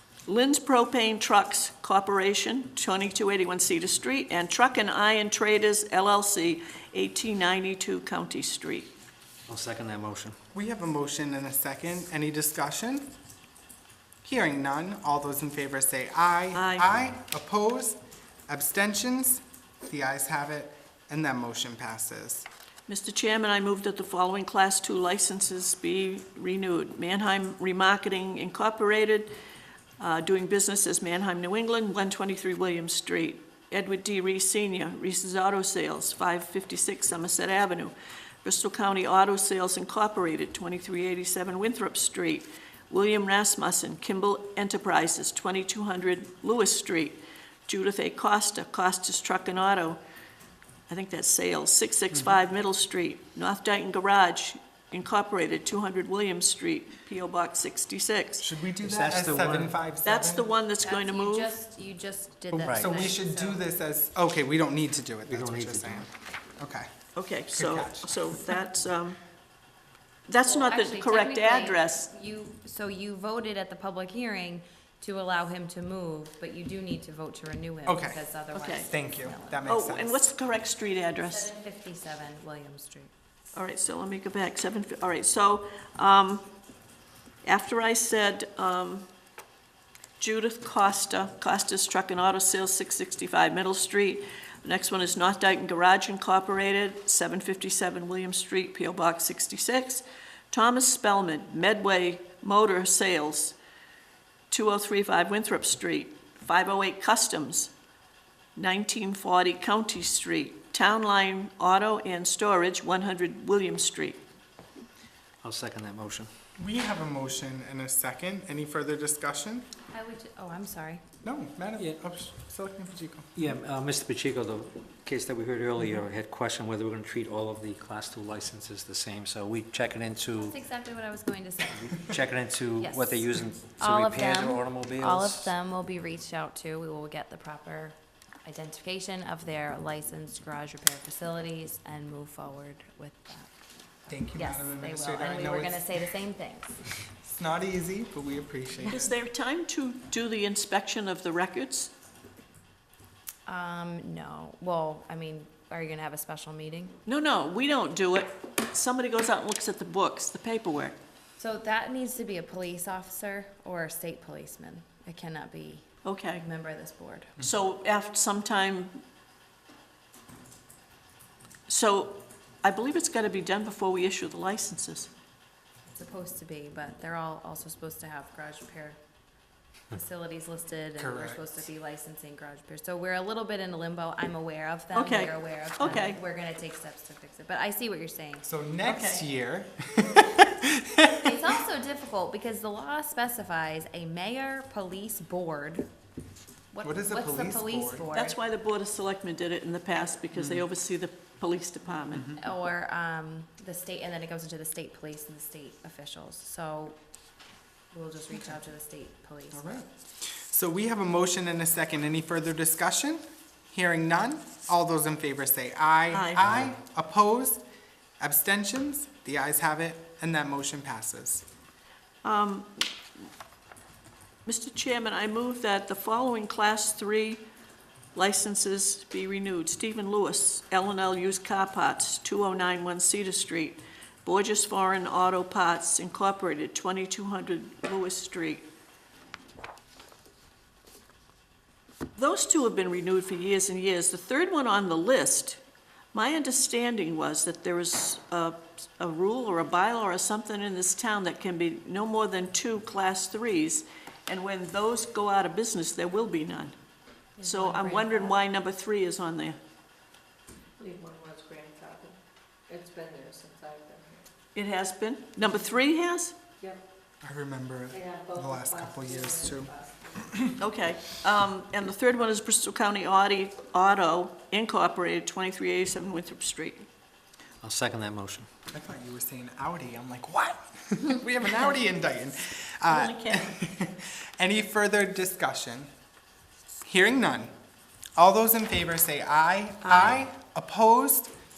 Lynn's Propane Trucks Corporation, 2281 Cedar Street, and Truck and Iron Traders LLC, 1892 County Street. I'll second that motion. We have a motion and a second. Any discussion? Hearing none, all those in favor say aye. Aye. Aye, opposed, abstentions, the ayes have it, and that motion passes. Mr. Chairman, I move that the following Class 2 licenses be renewed. Manheim Remarketing Incorporated, uh, doing business as Manheim, New England, 123 William Street. Edward D. Reese Senior, Reese's Auto Sales, 556 Somerset Avenue. Bristol County Auto Sales Incorporated, 2387 Winthrop Street. William Rasmussen, Kimball Enterprises, 2200 Lewis Street. Judith A. Costa, Costa's Truck and Auto, I think that's sales, 665 Middle Street, North Dayton Garage Incorporated, 200 Williams Street, PO Box 66. Should we do Is that that as the one- seven five seven? That's the one that's going to That's- move? You just, you just did that. So we tonight, should do so- this as, okay, we don't need to do it, that's don't what need you're to do saying. Okay, Okay, so, catch. so that's, um, that's not the Actually, correct technically, address. You, so you voted at the public hearing to allow him to move, but you do need to vote to renew him. Okay. Because otherwise. Okay. thank you, that makes Oh, sense. and what's the correct street address? Seven fifty-seven William Street. All right, so let me go back, seven, fif- all right, so, um, after I said, um, Judith Costa, Costa's Truck and Auto Sales, six sixty-five Middle Street. The next one is North Dyton Garage Incorporated, seven fifty-seven William Street, P O Box sixty-six. Thomas Spellman, Medway Motor Sales, two oh three five Winthrop Street, five oh eight Customs, 1940 County Street, Town Line Auto and Storage, 100 William Street. I'll second that motion. We have a motion and a second. Any further discussion? I would, ju- oh, I'm sorry. No, Madam, Yeah. oh, sh- Selectman Pacheco. Yeah, uh, Mr. Pacheco, the case that we heard earlier had questioned whether we're going to treat all of the Class II licenses the same, so we checking into, That's exactly what I was going to say. checking into Yes. what they're using to All of repair them. their automobiles? All of them will be reached out to. We will get the proper identification of their licensed garage repair facilities and move forward with that. Thank you, Yes, Madam they Administrator. will. And I we know were it's- gonna say the same things. It's not easy, but we appreciate Is it. there time to do the inspection of the records? Um, no, well, I mean, are you gonna have a special meeting? No, no, we don't do it. Somebody goes out and looks at the books, the paperwork. So that needs to be a police officer or a state policeman. It cannot be Okay, a member of this board. so after some time, so I believe it's got to be done before we issue the licenses. It's supposed to be, but they're all also supposed to have garage repair facilities listed and we're Correct. supposed to be licensing garage repair. So we're a little bit in a limbo. I'm aware of them. Okay. We're aware of them. Okay. We're gonna take steps to fix it, but I see what you're saying. So next Okay. year, It's also difficult because the law specifies a mayor, police board. What is a what's the police board? That's why the Board of Selectmen did it in the past, because they oversee the police department. Mm-hmm. or um, the state, and then it goes into the state police and the state officials. So we'll just reach out to the state police. All right. So we have a motion and a second. Any further discussion? Hearing none. All those in favor say aye. Aye. Aye. Opposed? Abstentions? The ayes have it, and that motion passes. Um, Mr. Chairman, I move that the following Class 3 licenses be renewed. Stephen Lewis, l and L Used Car Parts, 2091 Cedar Street. Borges Foreign Auto Parts Incorporated, 2200 Lewis Street. Those two have been renewed for years and years. The third one on the list, my understanding was that there is a, a rule or a bylaw or something in this town that can be no more than two class threes, and when those go out of business, there will be none. So one I'm wondering grandfathered? why number three is on there. believe one was grandfathered. It's been there since I've been It has been? Number three has? here. I remember it. They have The both. last class couple two years, and too. class Okay. Um, and the third one is Bristol County Audi Auto Incorporated, 2387 Winthrop Street. I'll second that motion. I thought you were saying Audi. I'm like, what? We have an Audi in Dayton. Uh, Only can- Any further discussion? Hearing none. All those in favor say aye. Aye. Opposed?